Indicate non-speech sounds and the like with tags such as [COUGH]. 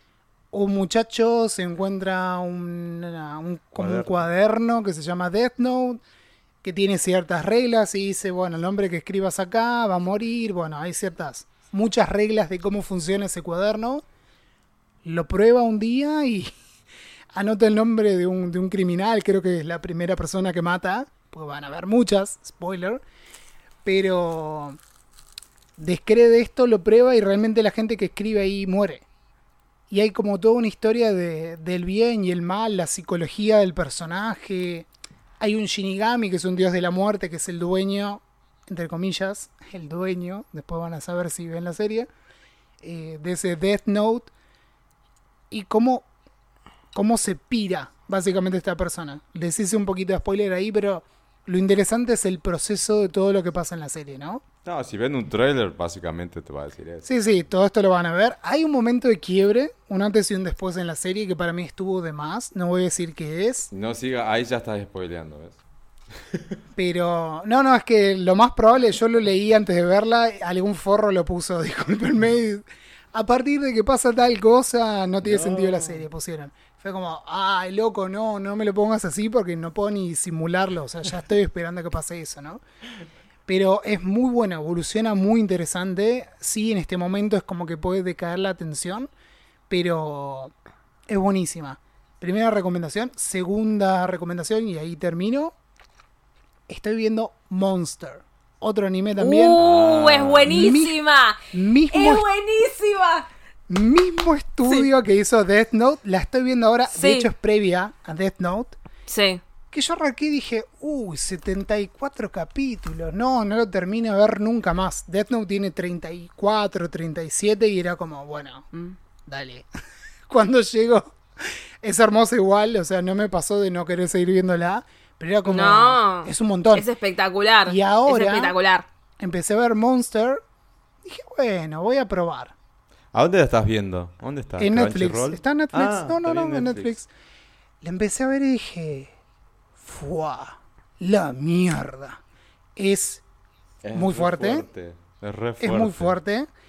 un muchacho se encuentra un, un- como un Cuaderno. cuaderno que se llama Death Note, que tiene ciertas reglas y dice, bueno, el hombre que escribas acá va a morir, bueno, hay ciertas, muchas reglas de cómo funciona ese cuaderno. Lo prueba un día y [LAUGHS] anota el nombre de un, de un criminal, creo que es la primera persona que mata, pues van a haber muchas, spoiler, pero descree de esto, lo prueba y realmente la gente que escribe ahí muere. Y hay como toda una historia de, del bien y el mal, la psicología del personaje. Hay un Shinigami que es un dios de la muerte, que es el dueño, entre comillas, el dueño, después van a saber si ven la serie, eh, de ese Death Note. Y cómo, cómo se pira básicamente esta persona. Les hice un poquito de spoiler ahí, pero lo interesante es el proceso de todo lo que pasa en la serie, ¿no? No, si ven un trailer, básicamente te va a decir eso. Sí, sí, todo esto lo van a ver. Hay un momento de quiebre, un antes y un después en la serie que para mí estuvo de más. No voy a decir qué es, No siga, ahí ya estás spoileando, ¿ves? pero no, no, es que lo más probable, yo lo leí antes de verla, algún forro lo puso, [LAUGHS] discúlpenme. A partir de que pasa tal cosa, no tiene No. sentido la serie, pusieron. Fue como, ay, loco, no, no me lo pongas así porque no puedo ni simularlo. O sea, ya estoy esperando que pase eso, ¿no? Pero es muy buena, evoluciona muy interesante. Sí, en este momento es como que puede decaer la atención, pero es buenísima. Primera recomendación. Segunda recomendación, y ahí termino. Estoy viendo Monster. Otro anime también. ¡Uh! ¡Es buenísima! mismo, ¡Es buenísima! mismo estudio que hizo Death Note. La estoy viendo ahora. De hecho, es previa a Death Note. Sí. Que yo arranqué y dije, uy, 74 capítulos. No, no lo termino de ver nunca más. Death Note tiene 34, 37 y era como, bueno, Mm. dale. [LAUGHS] Cuando llego, es hermoso igual, o sea, no me pasó de no querer seguir viéndola, pero era como, No. es un montón. Es espectacular. Y ahora- Es espectacular. Empecé a ver Monster, dije, bueno, voy a probar. ¿A dónde la estás viendo? ¿Dónde está? en Netflix. ¿Está en Netflix? Ah, no, no, no, en Netflix. La empecé a ver y dije, ¡fua! La mierda. Es Es Muy fuerte. Es re fuerte. es muy fuerte,